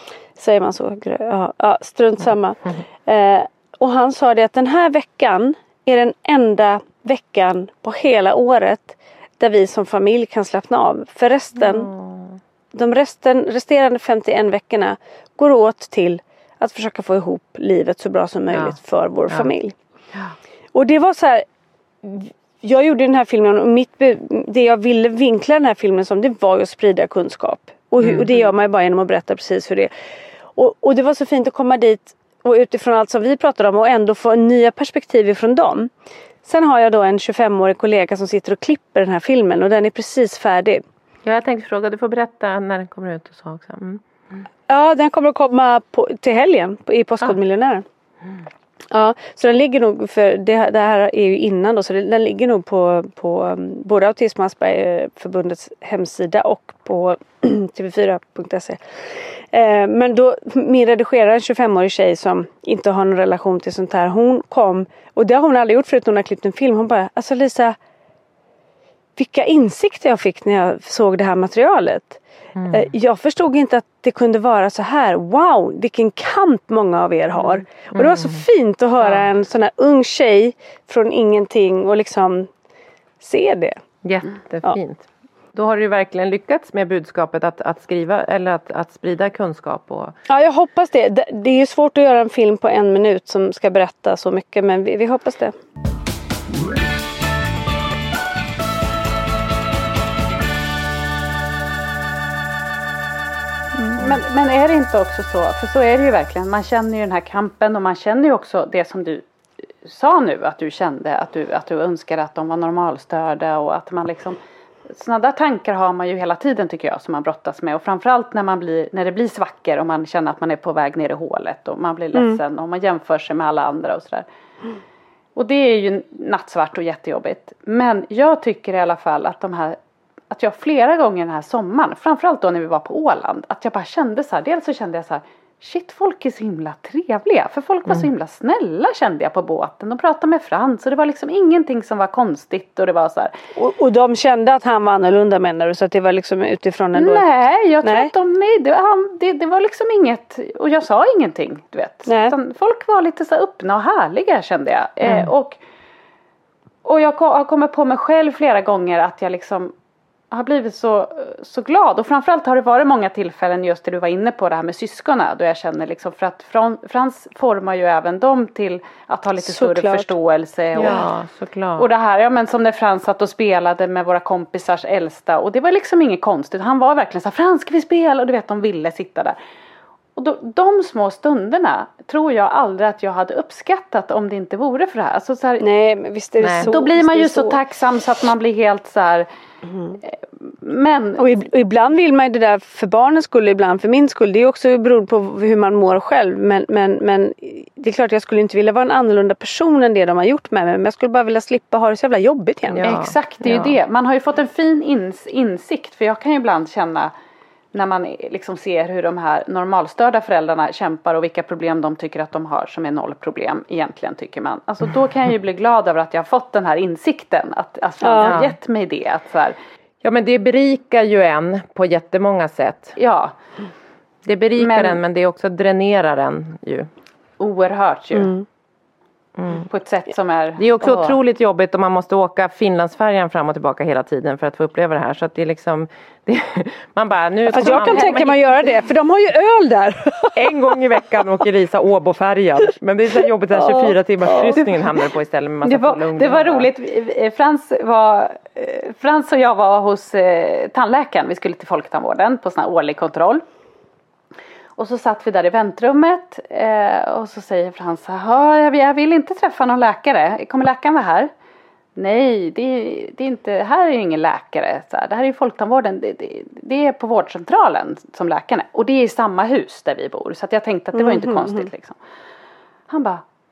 Säger man så? Ja, strunt samma. Eh, och han sa det att den här veckan är den enda veckan på hela året där vi som familj kan slappna av. För resten, mm. de resten, resterande 51 veckorna går åt till att försöka få ihop livet så bra som möjligt ja. för vår ja. familj. Ja. Och det var så här, jag gjorde den här filmen och mitt, det jag ville vinkla den här filmen som det var att sprida kunskap. Och, mm. och det gör man ju bara genom att berätta precis hur det är. Och, och det var så fint att komma dit och utifrån allt som vi pratar om och ändå få nya perspektiv ifrån dem. Sen har jag då en 25-årig kollega som sitter och klipper den här filmen och den är precis färdig. Ja, jag tänkte fråga, du får berätta när den kommer ut och så också. Mm. Ja, den kommer att komma på, till helgen i Postkodmiljonären. Ah. Mm. Ja, så den ligger nog, för det, det, här är ju innan då, så den ligger nog på, på um, både Autism och Aspergerförbundets hemsida och på tv4.se. Eh, men då, min redigerare, en 25-årig tjej som inte har någon relation till sånt här, hon kom, och det har hon aldrig gjort förut, hon har klippt en film, hon bara, alltså Lisa, vilka insikter jag fick när jag såg det här materialet. Mm. Eh, jag förstod inte att det kunde vara så här. Wow, vilken kamp många av er har. Mm. Och det var så mm. fint att höra ja. en sån här ung tjej från ingenting och liksom se det. Jättefint. Ja. Då har du verkligen lyckats med budskapet att, att skriva eller att, att sprida kunskap. Och... Ja, jag hoppas det. Det är svårt att göra en film på en minut som ska berätta så mycket men vi, vi hoppas det. Men, men är det inte också så, för så är det ju verkligen, man känner ju den här kampen och man känner ju också det som du sa nu att du kände, att du, att du önskade att de var normalstörda och att man liksom sådana där tankar har man ju hela tiden tycker jag som man brottas med och framförallt när man blir, när det blir svackor och man känner att man är på väg ner i hålet och man blir mm. ledsen mm. och man jämför sig med alla andra och sådär. Mm. Och det är ju nattsvart och jättejobbigt. Men jag tycker i alla fall att de här att jag flera gånger den här sommaren, framförallt då när vi var på Åland, att jag bara kände så här, dels så kände jag så här, shit folk är så himla trevliga, för folk var mm. så himla snälla kände jag på båten. De pratade med Frans och det var liksom ingenting som var konstigt och det var så här. Och, och de kände att han var annorlunda menar du? Så att det var liksom utifrån ändå? Nej, jag tror att de, nej, det, han, det, det, var liksom inget, och jag sa ingenting, du vet. Utan folk var lite så öppna och härliga kände jag. Eh, mm. Eh, och, och jag har kommit på mig själv flera gånger att jag liksom har blivit så, så glad. Och framförallt har det varit många tillfällen just det du var inne på det här med syskonen då jag känner liksom för att Frans formar ju även dem till att ha lite såklart. större förståelse och, ja, såklart. och det här ja men som när Frans satt och spelade med våra kompisars äldsta. Och det var liksom inget konstigt. Han var verkligen så här Frans ska vi spela? Och du vet de ville sitta där och då, de små stunderna tror jag aldrig att jag hade uppskattat om det inte vore för det här. Alltså så här, Nej men visst är det nej. så. Då blir man ju så. så tacksam så att man blir helt så här, mm. Men... Och, och, ibland vill man ju det där för barnens skull, ibland för min skull. Det är också beroende på hur man mår själv. Men, men, men det är klart jag skulle inte vilja vara en annorlunda person än det de har gjort med mig. Men jag skulle bara vilja slippa ha det så jävla jobbigt igen. Ja. Exakt, det är ja. ju det. Man har ju fått en fin ins insikt. För jag kan ju ibland känna när man liksom ser hur de här normalstörda föräldrarna kämpar och vilka problem de tycker att de har som är nollproblem egentligen tycker man. Alltså då kan jag ju bli glad över att jag har fått den här insikten. Att, man Ja. har gett mig det. Att så här, Ja men det berikar ju en på jättemånga sätt. ja, Det berikar Men- en men det också dränerar en ju. oerhört ju. Mm. På ett sätt som är... Det är också Åh. otroligt jobbigt om man måste åka Finlandsfärjan fram och tillbaka hela tiden för att få uppleva det här. Så att det är liksom, det, man bara nu Fast kommer jag kan man- tänka mig att göra det för de har ju öl där. En gång i veckan åker Lisa Åbofärjan. Men det är så jobbigt att 24 timmars kryssningen hamnar på istället med massa Det var, det var roligt. Eh, Frans, var, eh, Frans och jag var hos eh, tandläkaren. Vi skulle till Folktandvården på sån här årlig kontroll. Och så satt vi där i väntrummet eh, och så säger Frans "Jaha, jag, jag vill inte träffa någon läkare. Kommer läkaren vara här? Nej, det, det är inte, här är ju ingen läkare. Så här, det här är ju Folktandvården. Det, det, det är på vårdcentralen som läkaren är. Och det är i samma hus där vi bor. Så jag tänkte att det var ju inte konstigt liksom. Han bara,